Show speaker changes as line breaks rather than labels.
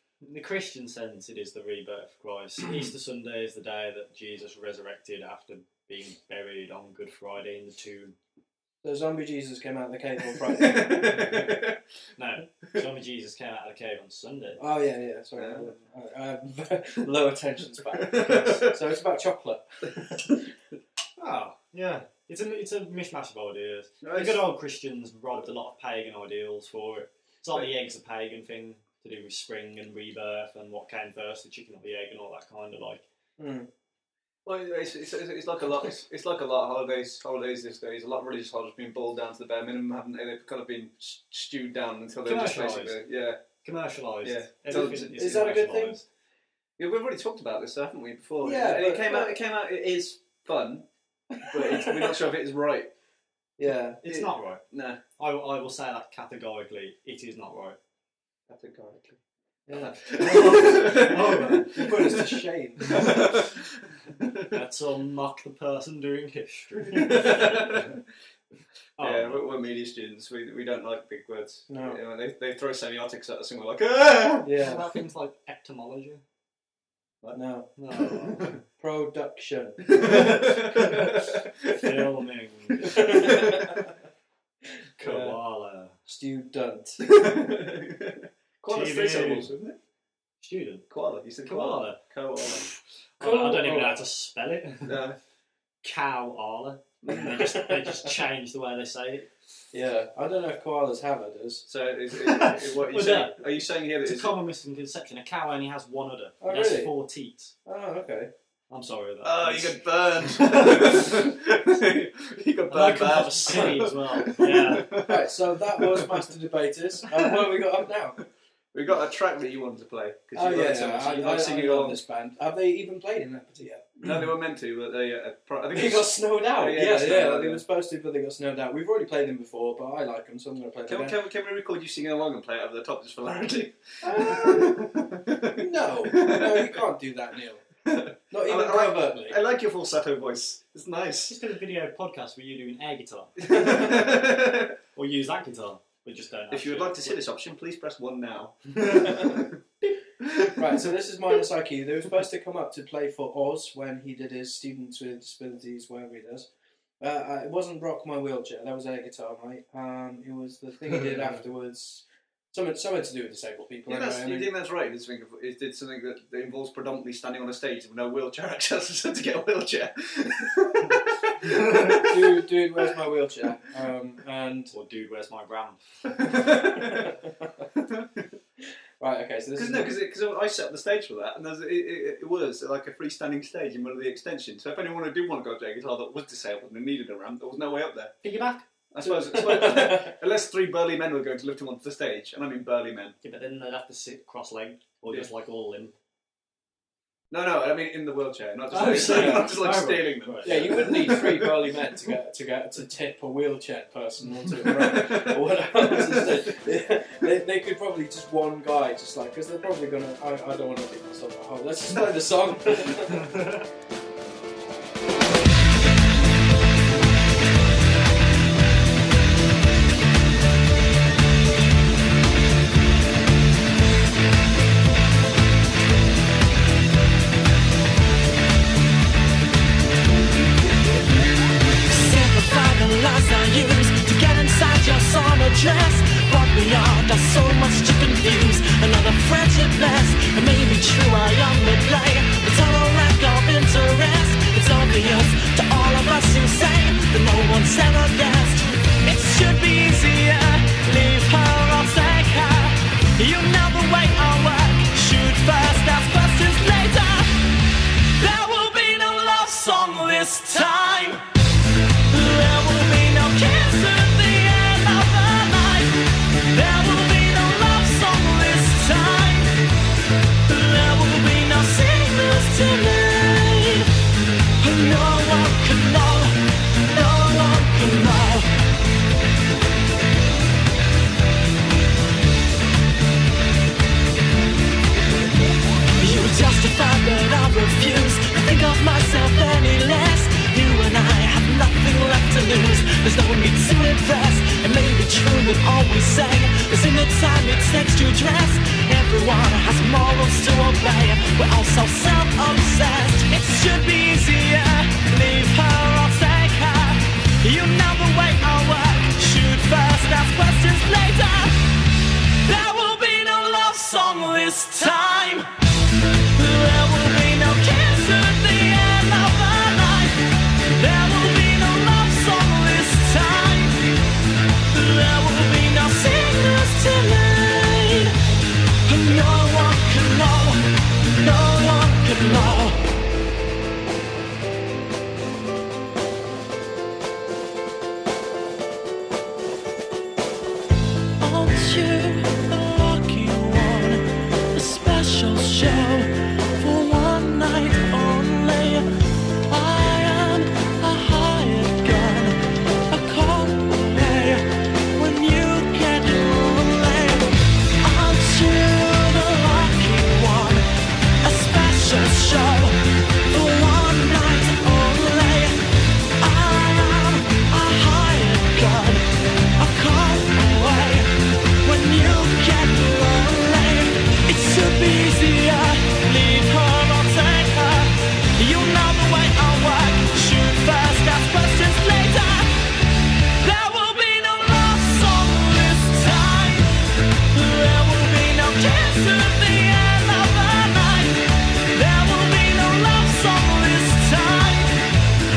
In the Christian sense, it is the rebirth of Christ. Easter Sunday is the day that Jesus resurrected after being buried on Good Friday in the tomb.
So zombie Jesus came out of the cave on Friday.
Right.
No, Zombie Jesus came out of the cave on Sunday.
oh yeah, yeah. Sorry, I have low attention span. so it's about chocolate.
Oh, yeah. It's a it's a mishmash of ideas.
No,
The
it's-
good old Christians robbed a lot of pagan ideals for it. It's like the eggs a pagan thing to do with spring and rebirth and what came first, the chicken or the egg, and all that kind of like.
Well, it's, it's, it's, it's like a lot. It's, it's like a lot of holidays. Holidays these days. A lot of religious holidays being boiled down to the bare minimum, haven't they? They've kind of been s- stewed down until they're just
Commercialised.
basically yeah.
Commercialised.
Yeah.
Everything
Is that a good thing?
commercialised.
Yeah, we've already talked about this, haven't we? Before.
Yeah,
it
but-
came out. It came out. It is fun, but it's, we're not sure if it is right.
Yeah.
It's not right.
No,
I, I will say that categorically. It is not right.
categorically.
Yeah.
Oh, man.
You put us to shame.
Let's unlock the person doing history. Oh,
yeah, we're, we're media students. We, we don't like big words.
No.
You know, they, they throw semiotics at us and we're like, ah!
What
Yeah.
about things like etymology?
No.
No.
Oh,
Production.
Filming. Koala.
Student.
Koala's
TV.
three syllables, isn't it?
Student.
Koala. You said koala.
Koala.
Koala. Uh,
I don't- I don't even know
Oh.
how to spell it.
No.
Cow-ala. They just, they just changed the way they say it.
Yeah. I don't know if koalas have udders.
So is, is, is what are you
Was
saying? Are you saying here that
It's a
it's
common misconception. A cow only has one udder.
Oh,
it has
really?
four teats.
Oh, okay.
I'm sorry. That
Oh, you
that's-
got burned. you got
And I
burned
come
bad.
from a city as well. Yeah.
Right, so that was Master Debaters. Uh, what have we got up now?
We've got a track that you wanted to play because
Oh,
you
yeah,
liked so much.
I,
You
I,
like
I
singing
love
along.
this band. Have they even played in Epity yet?
No, they were meant to, but they. Uh, pro- I think
They
it's-
got snowed out.
Yeah, Oh, they
Yeah,
got
yeah,
snowed out,
they
yeah.
were supposed to, but they got snowed out. We've already played them before, but I like them, so I'm going to play
Can,
them
we-
again.
can, we- can we record you singing along and play it over the top just for hilarity?
Um, no, no, you can't do that, Neil. Not even
I like- I like-
covertly.
I like your falsetto voice. It's
It's
nice.
just been a video podcast where you doing air guitar.
if
Or use that guitar. We just don't
you would
actually-
like to see this option, please press one now.
Right, so this is minus IQ. They were supposed to come up to play for Oz when he did his Students with Disabilities, wherever he does. Uh, Uh, it wasn't Rock My Wheelchair, that was air guitar, right? Um, it was the thing he did afterwards. Something, something to do with disabled people.
You think,
anyway,
that's,
I
you
mean-
think that's right? This thing it did something that, that involves predominantly standing on a stage with no wheelchair access to get a wheelchair.
dude, dude, where's my wheelchair? Um, and
Or dude, where's my gram?
right, okay, so this
Because
is
no, because I set up the stage for that, and there's, it, it, it was like a freestanding stage in one of the extensions. So if anyone who did want to go to a guitar that was disabled and needed a ramp, there was no way up there.
Piggyback.
I suppose, I suppose unless three burly men were going to lift him onto the stage, and I mean burly men.
Yeah, but then they'd have to sit cross-legged or just like all limp.
No, no, I mean in the wheelchair, not just,
Oh, sorry.
not just like
Oh, right.
stealing them.
Right.
yeah, you would need three burly men to get to get to tip a wheelchair person onto a ramp. or whatever. Instead, they, they could probably just one guy, just like, because they're probably gonna. I, I don't want to dig myself a hole. Let's just play the song.
Simplify the lies I use to get inside your summer dress. But we are just so much to confuse. Another friendship less. It may be true I am the play. But total lack of interest. It's obvious to all of us who say that no one's ever guessed. It should be easier. Leave her or take her. You know the way I work. Shoot first, ask questions later. There will be no love song this time. There will be no kiss at the end of the night. There will be no love song this time. There will be no sickness tonight. No one can know. No one can know. You justify but I refuse to think of myself any less. You and I have nothing left to lose. There's no need to impress. It may be true that all we say is in the time it takes to dress. Everyone has morals to obey. We're all so self-obsessed. It should be easier. Leave her or take her. You know the way I work. Shoot first, ask questions later. There will be no love song this time. There will be no kiss at the end of the night. There will be no love song. you're the lucky one. A special show for one night only. I am a hired gun, a cowboy. When you get lonely, aren't you the lucky one? A special show for one night only. I am a hired gun, a cowboy. When you get lonely, it should be easier. Leave her or take her. You know the way I work. Shoot first, ask questions later. There will be no love song this time. There will be no kiss at the end of the night. There will be no love song this time.